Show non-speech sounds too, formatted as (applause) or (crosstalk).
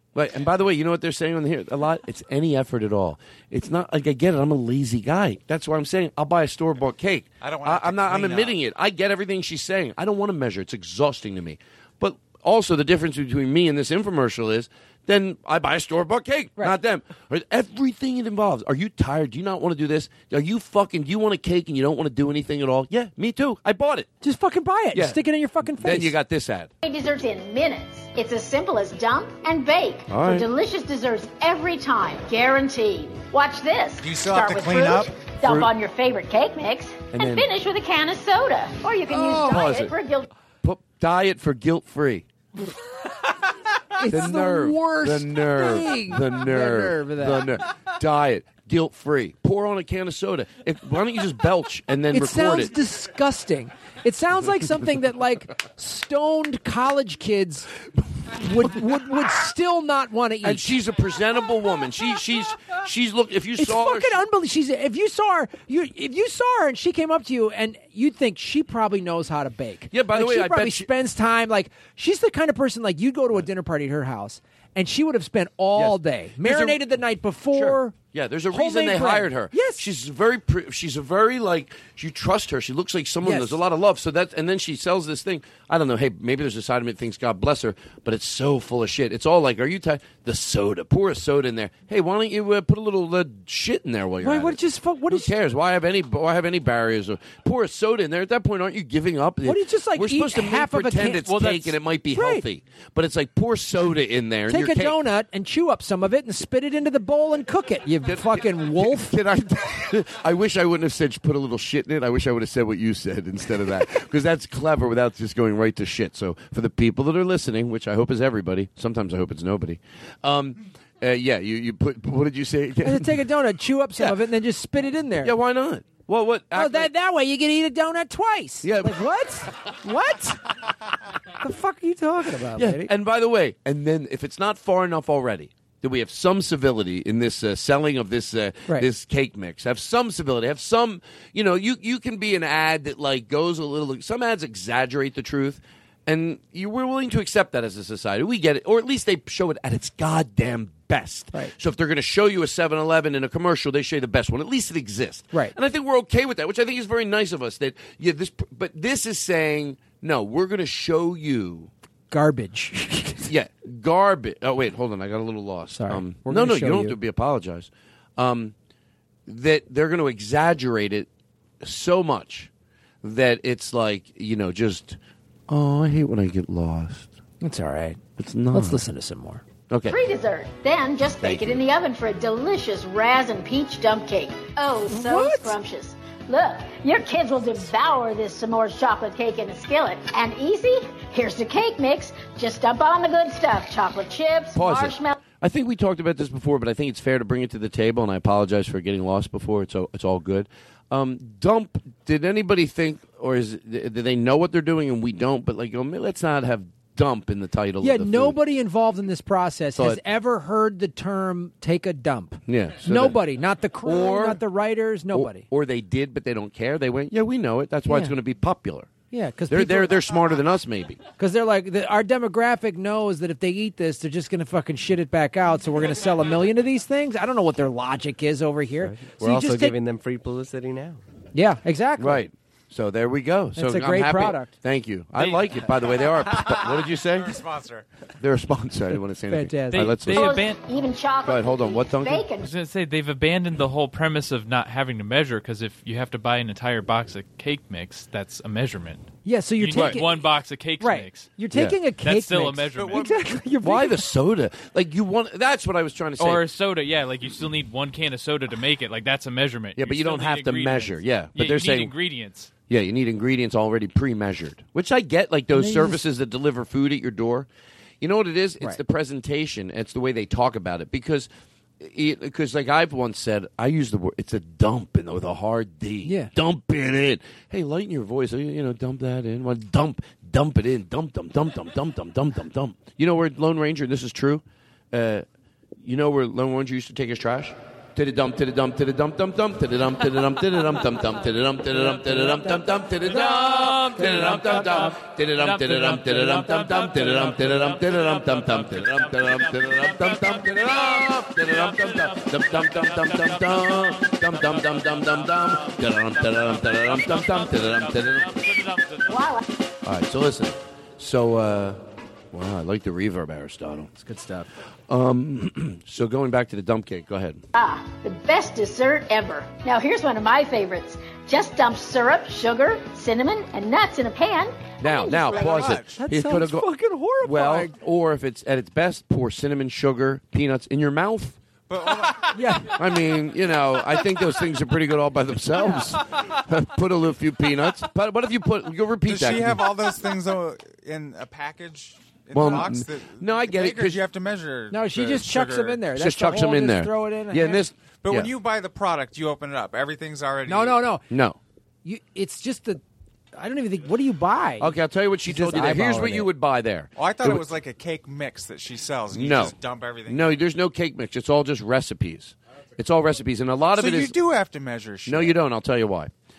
Right, and by the way, you know what they're saying on here? A lot. It's any effort at all. It's not like I get it. I'm a lazy guy. That's why I'm saying I'll buy a store bought cake. I don't wanna I'm not. I'm clean admitting it. I get everything she's saying. I don't want to measure. It's exhausting to me. But also, the difference between me and this infomercial is. Then I buy a store bought cake, not them. Everything it involves. Are you tired? Do you not want to do this? Are you fucking? Do you want a cake and you don't want to do anything at all? Yeah, me too. I bought it. Just fucking buy it. Yeah. Stick it in your fucking face. Then you got this ad. Homemade desserts in minutes. It's as simple as dump and bake All right. for delicious desserts every time, guaranteed. Watch this. You still Start have to with clean fruit, up? Dump Fruit. on your favorite cake mix, And and, then- finish with a can of soda. Or you can Oh. use diet for guilt. Put diet for guilt free. (laughs) It's the the nerve, worst the nerve, thing. the The nerve, nerve of that. the nerve. Diet, guilt free. Pour on a can of soda. If, why don't you just belch and then it record sounds it? disgusting. It sounds like something that like stoned college kids would would, would still not want to eat. and she's a presentable woman. She she's she's look. If you It's saw her, It's fucking unbelievable. She's if you saw her, you if you saw her and she came up to you and you'd think she probably knows how to bake. Yeah, by the Like, way, she I probably she- spends time like she's the kind of person like you'd go to a dinner party at her house and she would have spent all day There's a- marinated the night before. Yeah, there's a Homemade reason they hired her. Yes. she's very. Pre- she's a very like you trust her. She looks like someone Yes. there's a lot of love. So that and then she sells this thing. I don't know. Hey, maybe there's a side of me that thinks God bless her, but it's so full of shit. It's all like, are you tired? The soda. Pour a soda in there. Hey, why don't you uh, put a little uh, shit in there while you're Why? at What it? just? What Who is? cares? Why have any? Why have any barriers? Or pour a soda in there. At that point, aren't you giving up? Why don't you just, like, We're supposed to half make, of a pretend can- it's Well, cake and it might be Right. healthy, but it's like pour soda in there. Take a cake. donut and chew up some of it and spit it into the bowl and cook it. You fucking wolf. Did I? (laughs) I wish I wouldn't have said put a little shit in it. I wish I would have said what you said instead of that (laughs) because that's clever without just going right to shit. So for the people that are listening, which I hope is everybody, sometimes I hope it's nobody. Um, uh, yeah, you you put what did you say? Take a donut, chew up some of it, and then just spit it in there. Yeah, why not? Well, what? Oh, that that way you can eat a donut twice. Yeah. Like what? what? the fuck are you talking about, Yeah, lady? and by the way, and then if it's not far enough already, that we have some civility in this uh, selling of this uh, Right. this cake mix. Have some civility. Have some, you know, you you can be an ad that like goes a little. Some ads exaggerate the truth, and you we're willing to accept that as a society. We get it, or at least they show it at its goddamn best. Right. So if they're going to show you a 7-Eleven in a commercial, they show you the best one. At least it exists. Right. And I think we're okay with that, which I think is very nice of us. That yeah, this, but this is saying no. We're going to show you Garbage. (laughs) yeah, garbage. Oh wait, hold on. I got a little lost. Sorry. Um, no, no, you don't you. have to be apologize. Um, that they're going to exaggerate it so much that it's like you know just oh, I hate when I get lost. It's all right. It's not. Let's listen to some more. Okay. Free dessert. Then just Thank bake it in the oven for a delicious raz and peach dump cake. Oh, so scrumptious. Look, your kids will devour this s'mores chocolate cake in a skillet. And easy? Here's the cake mix. Just dump on the good stuff. Chocolate chips, Pause it. I think we talked about this before, but I think it's fair to bring it to the table, and I apologize for getting lost before. It's all, it's all good. Um, dump. Did anybody think, or is do they know what they're doing and we don't? But like, let's not have dump in the title. Yeah, of the food. nobody involved in this process has ever heard the term "take a dump." Yeah, so nobody, not the crew, Or- not the writers, nobody. Or, or they did, but they don't care. They went, yeah, we know it. That's why it's going to be popular. Yeah, because They're they're they're smarter than us, maybe. (laughs) Because they're like, the, our demographic knows that if they eat this, they're just going to fucking shit it back out. So we're going to sell a million of these things. I don't know what their logic is over here. So We're also just take- giving them free publicity now. Yeah, exactly. Right. So there we go. So It's a I'm great happy. product. Thank you. I They- like it. By the way, they are. (laughs) a sp- what did you say? Sponsor. They're a sponsor. I didn't want to say anything. Fantastic. All right, let's They listen. aban- Even chocolate. Go ahead. Hold on. What, Duncan? Bacon. I was going to say they've abandoned the whole premise of not having to measure because if you have to buy an entire box of cake mix, that's a measurement. Yeah, so you're you taking need one box of cake Right. mix. You're taking a cake That's still mix. a measurement. Exactly. You're Why making- the soda? Like you want? That's what I was trying to say. Or a soda, yeah. Like you still need one can of soda to make it. Like that's a measurement. Yeah, but you still don't have to measure. Yeah, but yeah, they're you saying need ingredients. Yeah, you need ingredients already pre-measured, which I get. Like those And then you services that deliver food at your door. You know what it is? It's Right. the presentation. It's the way they talk about it because. Because, like I've once said, I use the word. It's a dump, and with a hard D. Yeah. dump it in. Hey, lighten your voice. You you know, dump that in. Well, dump, dump it in. Dump, dump, dump, dump, dump, dump, dump, dump, dump. You know where Lone Ranger? This is true. Uh, you know where Lone Ranger used to take his trash? To the dump, to the dump, to the dump, dump, dump, to the dump, to the dump, to the dump, dump, dump, to the dump, to the dump, to the dump, dump, dump, to the dump, to the dump, dump, dump, to the dump, to the dump, to the dump, dump, dump, to the dump, to the dump, to the dump, dump, dump, to the dump, to the dump, to the dump, dump, dump, to the dump, to the dump, dump, dump, dump, dump, dump, dump, dump, dump, dump, dump, dump, dump, dump, to the dump, to the dump, to the dump, dump, dump, to the dump, to the dump. Wow. All right, so listen. So, uh, wow, I like the reverb, Aristotle. It's good stuff. Um, (clears throat) so going back to the dump cake, go ahead. Ah, the best dessert ever. Now here's one of my favorites. Just dump syrup, sugar, cinnamon, and nuts in a pan. Now, now, pause that. it. That He sounds go- fucking horrible. Well, or if it's at its best, pour cinnamon, sugar, peanuts in your mouth. (laughs) yeah. I mean, you know, I think those things are pretty good all by themselves. (laughs) put a little few peanuts. But what if you put? You'll repeat Does that. she have all those things in a package? In well, the box, n- the- no, I the get it because you have to measure. No, she the just chucks sugar. them in there. Just That's the chucks them in just there. Throw it in. Yeah, and this. But when you buy the product, you open it up. Everything's already. No, no, no. no. You, it's just the. I don't even think. What do you buy? Okay, I'll tell you what she She's told you. There. Here's eyeballing what you would buy there. Oh, I thought it wa- was like a cake mix that she sells. And you no, just dump everything. No, there's no cake mix. It's all just recipes. It's all recipes, and a lot of so it you is. do have to measure. Shit. No, you don't. I'll tell you why.